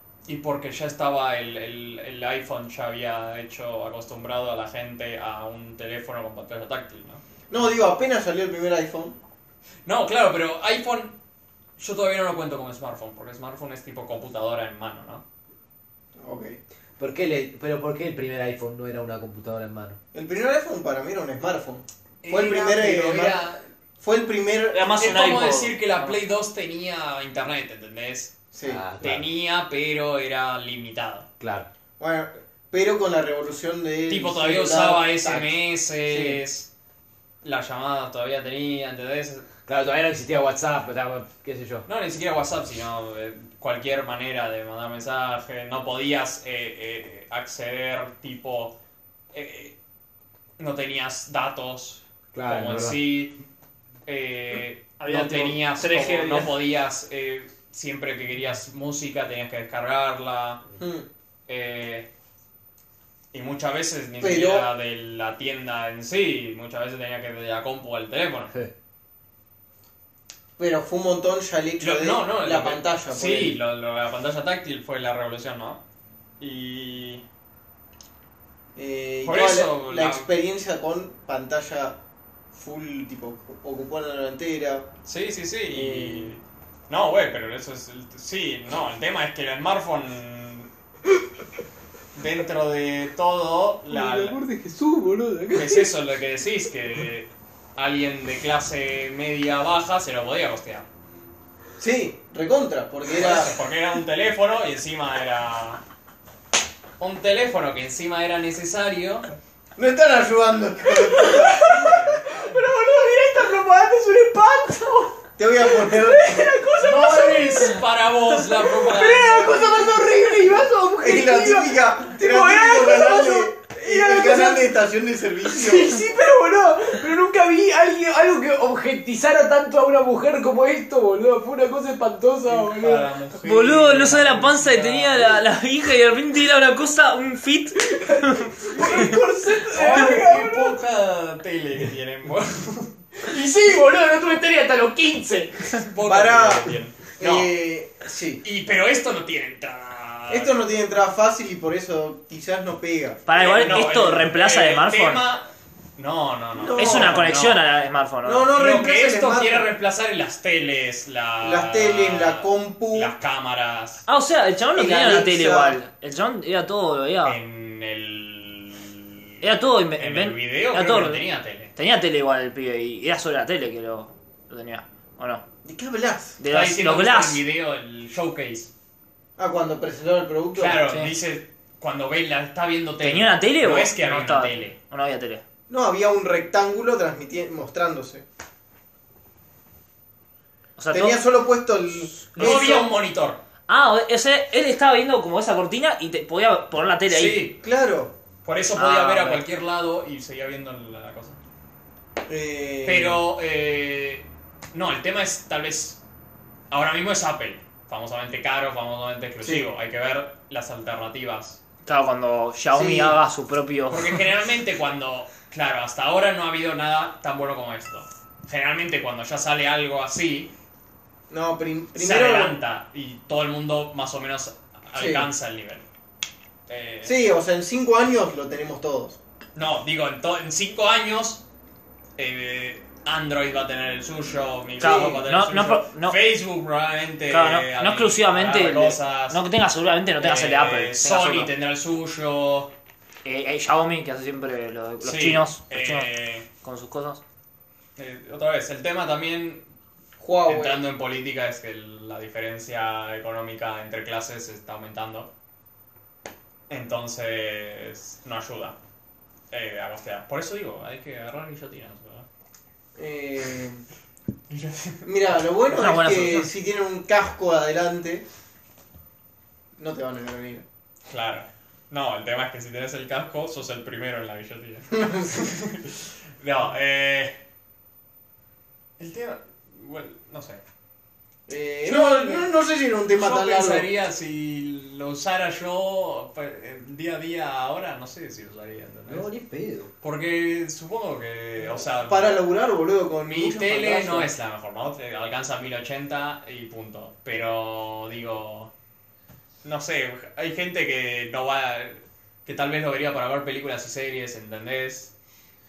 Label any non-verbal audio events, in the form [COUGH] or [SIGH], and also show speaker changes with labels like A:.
A: y porque ya estaba el, el, el iPhone, ya había hecho acostumbrado a la gente a un teléfono con pantalla táctil, ¿no?
B: No, digo, apenas salió el primer iPhone.
A: No, claro, pero iPhone yo todavía no lo cuento como smartphone, porque smartphone es tipo computadora en mano, ¿no?
B: Ok.
C: ¿Por qué le- ¿Pero por qué el primer iPhone no era una computadora en mano?
B: El primer iPhone para mí era un smartphone. Fue el primer, eh,
A: era-
B: Fue el primer...
D: Era más
A: es
D: un
A: como
D: iPod. Ah.
A: decir que
B: Ah.
A: la [LAUGHS] Play 2 tenía internet, ¿entendés?
B: Sí.
C: Ah, claro,
A: Tenía, pero era limitado.
C: Claro.
B: Bueno, pero con la revolución de...
A: Tipo, todavía usaba SMS, las llamadas todavía tenía, ¿entendés?
C: Claro, todavía no existía WhatsApp, pero estaba- qué sé yo.
A: No, ni siquiera WhatsApp, sino eh, cualquier manera de mandar mensaje. No podías eh, eh, acceder, tipo. eh, no tenías datos
C: Claro,
A: como en
C: es verdad.
A: sí. eh,
D: Había
A: no
D: tipo
A: tenías.
D: 3G
A: como- no
D: había.
A: podías. eh, siempre que querías música tenías que descargarla.
B: Mm.
A: eh, y muchas veces ni
B: Pero-
A: siquiera de la tienda en sí. Muchas veces tenías que de la compu al teléfono.
B: Pero fue un montón ya el hecho
A: Lo-
B: de
A: no, no,
B: la
A: lo que-
B: pantalla.
A: Sí, lo- lo- la pantalla táctil fue la revolución, ¿no? Y.
B: Eh, y
A: Por
B: toda la-
A: eso,
B: la,
A: la-
B: experiencia con pantalla full, tipo, ocupó la delantera.
A: Sí, sí, sí.
B: Eh.
A: y- No, güey, pero eso es. el- Sí, no, el tema es que el smartphone. Dentro de todo. La,
C: de Jesús, boludo.
A: [LAUGHS] es eso lo que decís, que alguien de clase media baja se lo podía costear.
B: Sí, recontra, porque
A: Por
B: era.
A: [LAUGHS] eso, Porque era un teléfono y encima era. Un teléfono que encima era necesario.
B: No están ayudando.
C: Pero boludo, mira esta propaganda, es un espanto.
B: Te voy a
A: [LAUGHS]
B: poner.
A: No es para vos la
C: Pero
A: propaganda.
C: era la cosa más horrible y más
B: Es la
C: objetiva.
B: típica. era
C: Tipo, era
B: el típico
C: la cosa
B: canal
C: más-
B: de-
C: era la
B: el
C: cosa-
B: canal de estación de servicio.
C: Sí, sí, pero boludo. Pero nunca vi alguien, algo que objetizara tanto a una mujer como esto, boludo. Fue una cosa espantosa, boludo.
A: Para mujer.
D: Boludo, no sabe la panza que tenía la, la hija y de repente era una cosa, un fit.
C: Un corset de
A: Ay,
C: verga,
A: qué
C: boludo.
A: poca tele que tienen, boludo.
B: [LAUGHS]
C: Y sí, boludo, no tuve tele hasta los 15.
A: Poca
B: Pará.
A: tele que tienen. No.
B: Eh, sí.
A: Y, pero esto no tiene entrada.
B: Esto no tiene entrada fácil y por eso quizás no pega.
D: Para
A: Eh,
D: igual,
A: no,
D: esto
A: el-
D: reemplaza
A: el
D: el smartphone.
A: tema- No, no, no,
B: No,
D: Es una
A: No,
D: conexión
A: no.
D: al smartphone. ¿no?
B: No, no,
A: Lo que
B: reemplaza el
A: esto
B: smartphone.
A: quiere reemplazar en las teles, la...
B: Las teles, la compu.
A: las cámaras,
D: Ah, o sea, el chabón no
B: El
D: tenía la
B: Alexa.
D: tele igual. El chabón era todo, lo era.
A: en el...
D: Ah. Era todo inven-
A: En el
D: inven-
A: video
D: era
A: creo que
D: todo-
A: no tenía tele.
D: Tenía tele igual el pibe y era sobre la tele que lo, lo tenía. ¿O no?
B: ¿De qué hablas?
D: De
A: Está
D: los,
A: diciendo
D: los
A: que está
D: Glass.
A: El video, el showcase.
B: Ah, cuando presentaron el producto.
A: Claro,
D: Sí.
A: dice... Cuando ve la está viendo tele.
D: ¿Tenía una tele
A: no
D: o
A: es que había
D: no
A: una
D: estaba?
A: tele.
D: O no había tele.
B: No, había un rectángulo transmitiendo, mostrándose.
D: O sea,
B: Tenía
D: todo-
B: solo puesto el.
A: No
B: eso.
A: había un monitor.
D: Ah, o o sea, él estaba viendo como esa cortina y te podía poner la tele ahí.
A: Sí,
B: Claro.
A: por eso podía
D: Ah,
A: ver a
D: ok.
A: cualquier lado y seguía viendo la cosa.
B: Eh,
A: Pero, eh, no, el tema es tal vez,
D: [LAUGHS]
A: ahora mismo es Apple, famosamente caro, famosamente exclusivo. Hay que ver las alternativas
D: Claro, cuando Xiaomi
B: Sí.
D: haga su propio.
A: Porque generalmente cuando. Claro, hasta ahora no ha habido nada tan bueno como esto. Generalmente cuando ya sale algo así,
B: No, prim-
A: se
B: primero.
A: adelanta y todo el mundo más o menos alcanza el nivel. Eh,
B: Sí, o sea, en 5 años lo tenemos todos.
A: No, digo, en, to- en cinco años eh, Android va a tener el suyo, Microsoft
B: Claro,
A: va a tener
D: no-
A: el
D: no
A: suyo,
D: pro- no-
A: Facebook probablemente.
D: Claro, no-
A: eh,
D: no,
A: haga-
D: exclusivamente.
A: haga
D: el de-
A: cosas.
D: no que tenga, seguramente no tengas el de
A: Eh,
D: Apple. tengas
A: Sony
D: otro.
A: tendrá el suyo.
D: Eh, eh, Xiaomi, que hace siempre lo- los
A: sí,
D: chinos. Los
A: eh,
D: chinos con sus cosas.
A: eh, otra vez, el tema también
B: Huawei.
A: entrando en política es que el- la diferencia económica entre clases está aumentando. Entonces, no ayuda eh, a costear. Por eso digo, hay que agarrar guillotinas, ¿verdad?
B: Eh, mira, lo bueno
D: Es una buena
B: es que
D: solución.
B: si tienen un casco adelante, no te van a venir.
A: Claro. No, el tema es que si tenés el casco, sos el primero en la guillotina. [LAUGHS] no, eh. El tema. Bueno, no sé.
B: Eh,
A: Yo-
B: no, no, no sé si era un tema
A: Yo
B: tan largo.
A: pensaría si lo usara yo pues, eh, día a día ahora, no sé si lo usaría, ¿entendés?
E: No, ni pedo.
A: Porque supongo que, o sea,
B: Para laburar, boludo, con
A: mi
B: muchas
A: tele
B: pantallas.
A: no es la mejor, ¿no? Te alcanza 1080 y punto. Pero digo, no sé, hay gente que no va, que tal vez lo vería para ver películas y series, ¿entendés?